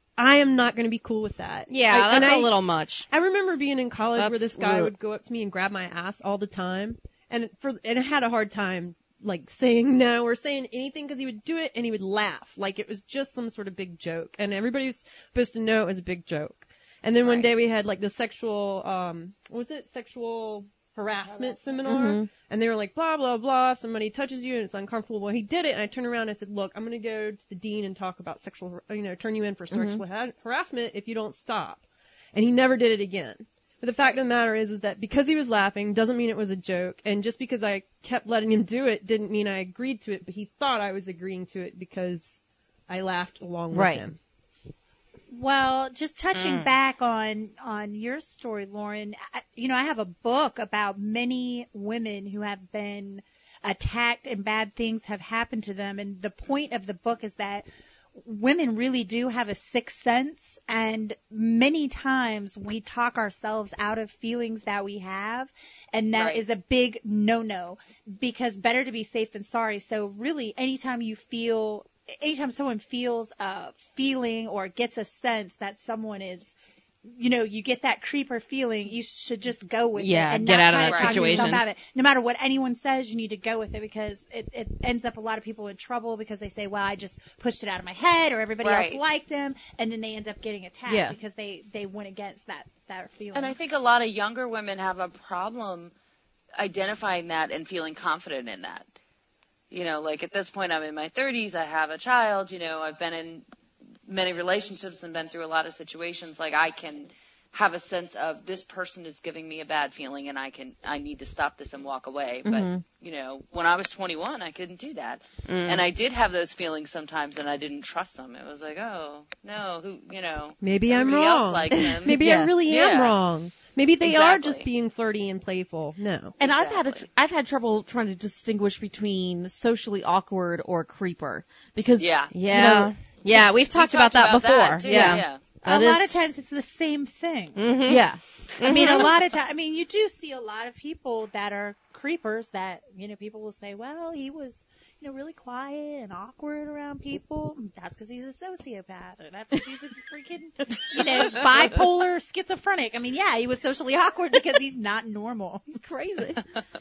I am not going to be cool with that. Yeah, I, and that's a I- little much. I remember being in college where That's this guy rude. would go up to me and grab my ass all the time, and for and I had a hard time like saying no or saying anything because he would do it and he would laugh like it was just some sort of big joke, and everybody was supposed to know it was a big joke. And then one Right. day we had like the sexual, um, what was it sexual harassment seminar? Mm-hmm. And they were like, blah blah blah. If somebody touches you and it's uncomfortable, well, he did it. And I turned around and I said, look, I'm going to go to the dean and talk about sexual, har- you know, turn you in for Mm-hmm. sexual ha- harassment if you don't stop and he never did it again. But the fact of the matter is, is that because he was laughing doesn't mean it was a joke, and just because I kept letting him do it didn't mean I agreed to it. But he thought I was agreeing to it because I laughed along Right. with him. Well, just touching back on on your story, Lauren. I, you know, I have a book about many women who have been attacked and bad things have happened to them, and the point of the book is that women really do have a sixth sense and many times we talk ourselves out of feelings that we have and that Right. is a big no-no because better to be safe than sorry so really anytime you feel anytime someone feels a feeling or gets a sense that someone is you know you get that creeper feeling you should just go with Yeah, it and get not out of try to that talk yourself situation. out of it. no matter what anyone says you need to go with it because it, it ends up a lot of people in trouble because they say well i just pushed it out of my head or everybody Right. else liked him and then they end up getting attacked Yeah. because they they went against that that feeling And I think a lot of younger women have a problem identifying that and feeling confident in that. You know, like at this point, I'm in my 30s, I have a child, you know, I've been in many relationships and been through a lot of situations. Like I can have a sense of this person is giving me a bad feeling and I can, I need to stop this and walk away. But, you know, when I was 21, I couldn't do that. Mm. And I did have those feelings sometimes and I didn't trust them. It was like, oh, no, who, you know, Maybe I'm everybody else wrong. liked him. Maybe I Yeah. really am Yeah. wrong. Maybe they are Exactly. just being flirty and playful. No. And I've had a tr- Exactly. I've had trouble trying to distinguish between socially awkward or creeper because Yeah. Yeah. know, yeah, we've We talked, about that before. too, yeah. yeah. a That lot is- of times it's the same thing Mm-hmm. Mhm. yeah, i mean a lot of times i mean you do see a lot of people that are creepers that you know people will say well he was you know really quiet and awkward around people that's because he's a sociopath or that's because he's a freaking you know bipolar schizophrenic i mean yeah he was socially awkward because he's not normal he's crazy